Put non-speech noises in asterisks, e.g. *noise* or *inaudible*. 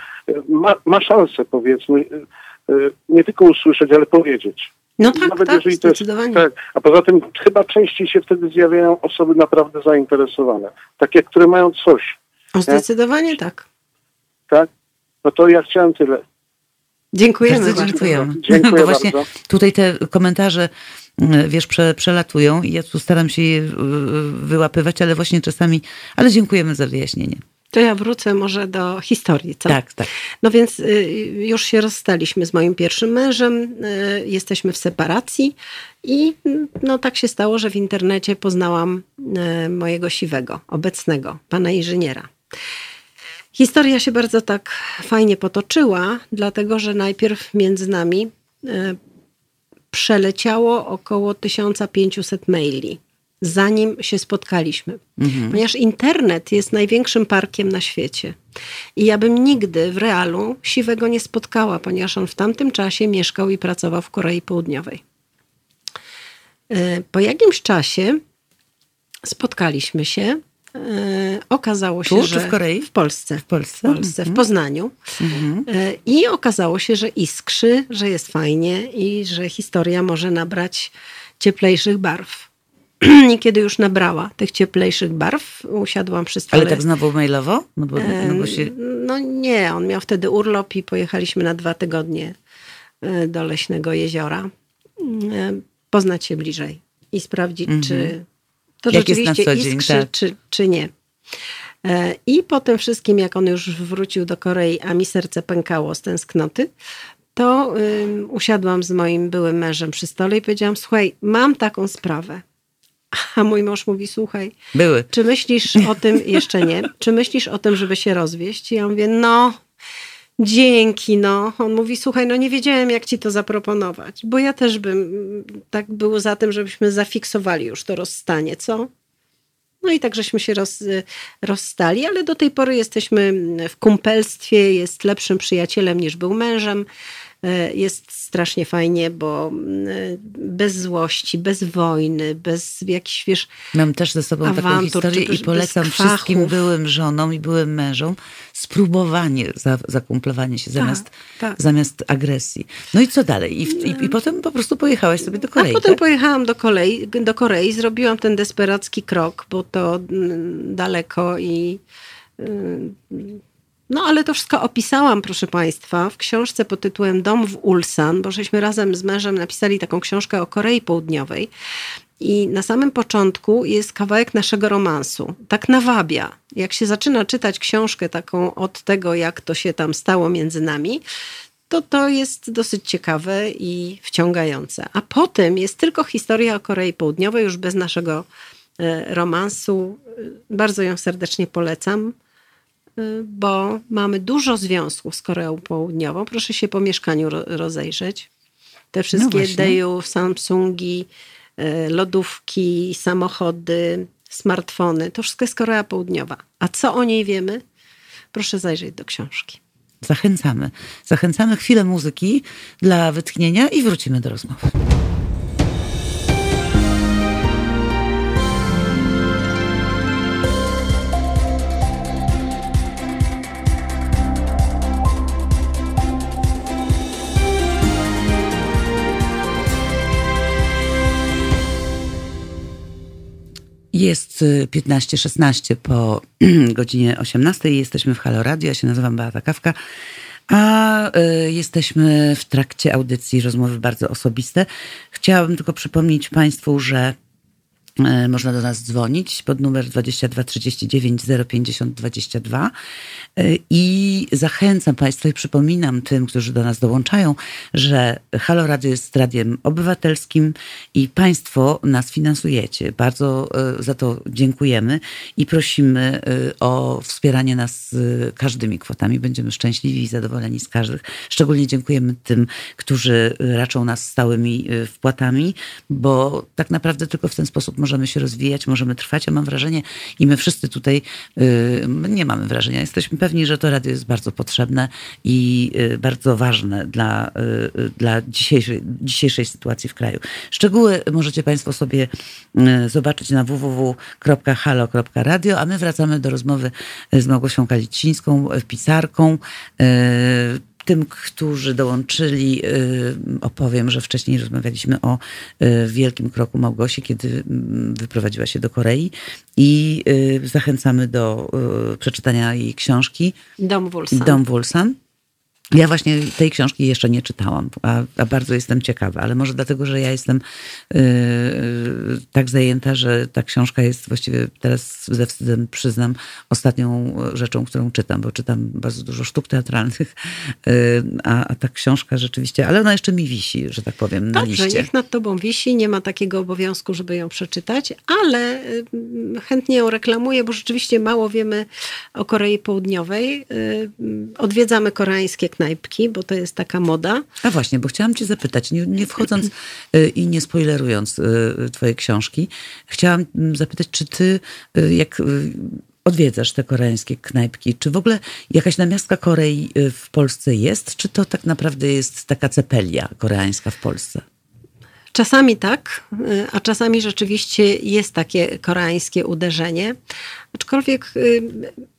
e, ma, ma szansę, powiedzmy, e, nie tylko usłyszeć, ale powiedzieć. No tak, Nawet tak, jeżeli. Jest, tak, a poza tym chyba częściej się wtedy zjawiają osoby naprawdę zainteresowane. Takie, które mają coś. O, zdecydowanie nie? tak. Tak? No to ja chciałem tyle. Dziękujemy bardzo. Dziękujemy. Dziękuję Bo właśnie bardzo. tutaj te komentarze mm, wiesz, prze, przelatują i ja tu staram się je wyłapywać, ale właśnie czasami, ale dziękujemy za wyjaśnienie. To ja wrócę może do historii, co? Tak, tak. No więc y, już się rozstaliśmy z moim pierwszym mężem, y, jesteśmy w separacji i no tak się stało, że w internecie poznałam y, mojego siwego, obecnego, pana inżyniera. Historia się bardzo tak fajnie potoczyła, dlatego że najpierw między nami e, przeleciało około 1500 maili, zanim się spotkaliśmy. Mhm. Ponieważ internet jest największym parkiem na świecie. I ja bym nigdy w realu siwego nie spotkała, ponieważ on w tamtym czasie mieszkał i pracował w Korei Południowej. E, po jakimś czasie spotkaliśmy się okazało się, tu, że w Korei? W Polsce. W Polsce, w, Polsce, w mhm. Poznaniu. Mhm. E, I okazało się, że iskrzy, że jest fajnie i że historia może nabrać cieplejszych barw. *clears throat* I kiedy już nabrała tych cieplejszych barw, usiadłam przy stole. Ale tak znowu mailowo? No, bo, no, bo się... no nie, on miał wtedy urlop i pojechaliśmy na dwa tygodnie e, do Leśnego Jeziora. Poznać się bliżej i sprawdzić, czy mhm to jak rzeczywiście jest dzień, iskrzy, tak. czy, czy nie. E, I po tym wszystkim, jak on już wrócił do Korei, a mi serce pękało z tęsknoty, to um, usiadłam z moim byłym mężem przy stole i powiedziałam: Słuchaj, mam taką sprawę. A mój mąż mówi: Słuchaj, Były. czy myślisz o tym, jeszcze nie, czy myślisz o tym, żeby się rozwieść? I ja mówię: No, dzięki, no. On mówi, słuchaj, no nie wiedziałem, jak ci to zaproponować, bo ja też bym tak było za tym, żebyśmy zafiksowali już to rozstanie, co? No i tak żeśmy się roz, rozstali, ale do tej pory jesteśmy w kumpelstwie, jest lepszym przyjacielem niż był mężem. E, jest strasznie fajnie, bo e, bez złości, bez wojny, bez jakichś, wiesz, Mam też ze sobą awantur, taką historię i polecam wszystkim byłym żonom i byłym mężom spróbowanie za, zakumplowanie się tak, zamiast, tak. zamiast agresji. No i co dalej? I, w, i, I, potem po prostu pojechałaś sobie do Korei, A potem tak? pojechałam do Korei, do Korei, zrobiłam ten desperacki krok, bo to mm, daleko i mm, no ale to wszystko opisałam, proszę Państwa, w książce pod tytułem Dom w Ulsan, bo żeśmy razem z mężem napisali taką książkę o Korei Południowej. I na samym początku jest kawałek naszego romansu. Tak nawabia. Jak się zaczyna czytać książkę taką od tego, jak to się tam stało między nami, to to jest dosyć ciekawe i wciągające. A potem jest tylko historia o Korei Południowej, już bez naszego e, romansu. Bardzo ją serdecznie polecam. Y, bo mamy dużo związków z Koreą Południową. Proszę się po mieszkaniu rozejrzeć. Te wszystkie no Deju, Samsungi, y, lodówki, samochody, smartfony, to wszystko jest Korea Południowa. A co o niej wiemy? Proszę zajrzeć do książki. Zachęcamy. Zachęcamy chwilę muzyki dla wytchnienia i wrócimy do rozmowy. Jest 15-16 y, po *clears throat* godzinie 18. Jesteśmy w Halo Radio. Ja się nazywam Beata Kawka. A y, jesteśmy w trakcie audycji rozmowy bardzo osobiste. Chciałabym tylko przypomnieć Państwu, że można do nas dzwonić pod numer 22 39 050 22 i zachęcam Państwa i przypominam tym, którzy do nas dołączają, że Halo Radio jest radiem obywatelskim i Państwo nas finansujecie. Bardzo e, za to dziękujemy i prosimy e, o wspieranie nas każdymi kwotami. Będziemy szczęśliwi i zadowoleni z każdych. Szczególnie dziękujemy tym, którzy raczą nas stałymi wpłatami, bo tak naprawdę tylko w ten sposób możemy się rozwijać, możemy trwać. a mam wrażenie, i my wszyscy tutaj y, nie mamy wrażenia, jesteśmy pewni, że to radio jest bardzo potrzebne i y, bardzo ważne dla, y, dla dzisiejszej, dzisiejszej sytuacji w kraju. Szczegóły możecie Państwo sobie zobaczyć na www.halo.radio, a my wracamy do rozmowy z Małgosią Kalicińską, pisarką, tym, którzy dołączyli, y, opowiem, że wcześniej rozmawialiśmy o y, wielkim kroku Małgosi, kiedy mm, wyprowadziła się do Korei i y, zachęcamy do przeczytania jej książki Dom Wulsan. Dom Wulsan. Ja właśnie tej książki jeszcze nie czytałam, a, a, bardzo jestem ciekawa, ale może dlatego, że ja jestem yy, tak zajęta, że ta książka jest właściwie teraz ze wstydem przyznam ostatnią rzeczą, którą czytam, bo czytam bardzo dużo sztuk teatralnych, yy, a, a, ta książka rzeczywiście, ale ona jeszcze mi wisi, że tak powiem, na Dobrze, liście. niech nad tobą wisi, nie ma takiego obowiązku, żeby ją przeczytać, ale yy, chętnie ją reklamuję, bo rzeczywiście mało wiemy o Korei Południowej. Yy, odwiedzamy koreańskie knajpki, bo to jest taka moda. A właśnie, bo chciałam cię zapytać, nie, nie wchodząc y, i nie spoilerując y, twojej książki, chciałam mm, zapytać, czy ty, y, jak odwiedzasz te koreańskie knajpki, czy w ogóle jakaś namiastka Korei w Polsce jest, czy to tak naprawdę jest taka cepelia koreańska w Polsce? Czasami tak, a czasami rzeczywiście jest takie koreańskie uderzenie. Aczkolwiek